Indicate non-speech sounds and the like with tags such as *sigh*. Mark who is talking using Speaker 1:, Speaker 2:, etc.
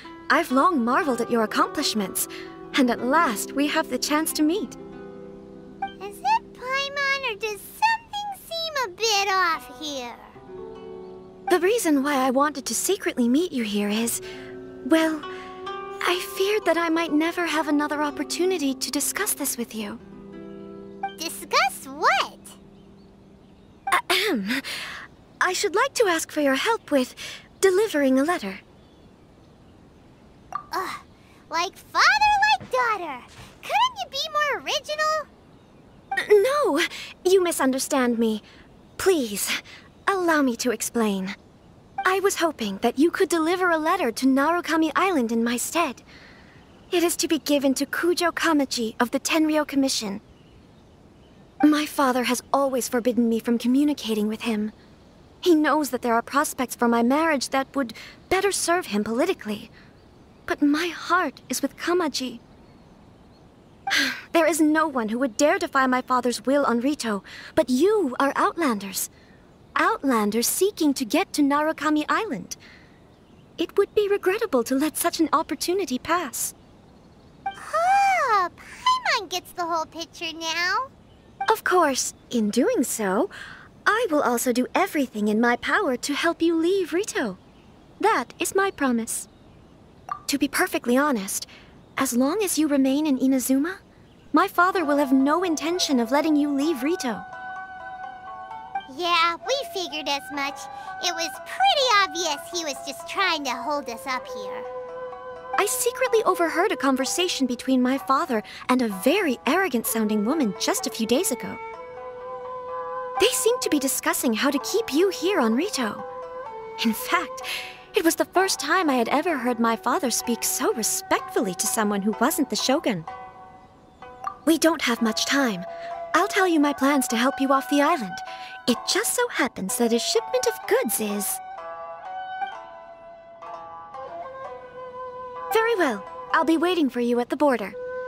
Speaker 1: I've long marveled at your accomplishments, and at last we have the chance to meet.
Speaker 2: Is it Paimon or does something seem a bit off here?
Speaker 1: The reason why I wanted to secretly meet you here is, well, I feared that I might never have another opportunity to discuss this with you.
Speaker 2: Discuss what?
Speaker 1: Ahem. I should like to ask for your help with delivering a letter.
Speaker 2: Ugh, like father, like daughter. Couldn't you be more original?
Speaker 1: Uh, no, you misunderstand me. Please, allow me to explain. I was hoping that you could deliver a letter to Narukami Island in my stead. It is to be given to Kujo Kamaji of the Tenryo Commission. My father has always forbidden me from communicating with him. He knows that there are prospects for my marriage that would better serve him politically. But my heart is with Kamaji. *sighs* There is no one who would dare defy my father's will on Rito, but you are Outlanders. Outlanders seeking to get to Narukami Island. It would be regrettable to let such an opportunity pass.
Speaker 2: Oh, Paimon gets the whole picture now.
Speaker 1: Of course, in doing so, I will also do everything in my power to help you leave Rito. That is my promise. To be perfectly honest, as long as you remain in Inazuma, my father will have no intention of letting you leave Rito.
Speaker 2: Yeah, we figured as much. It was pretty obvious he was just trying to hold us up here.
Speaker 1: I secretly overheard a conversation between my father and a very arrogant sounding woman just a few days ago. They seemed to be discussing how to keep you here on Rito. In fact, it was the first time I had ever heard my father speak so respectfully to someone who wasn't the shogun. We don't have much time. I'll tell you my plans to help you off the island. It just so happens that a shipment of goods is. Very well. I'll be waiting for you at the border.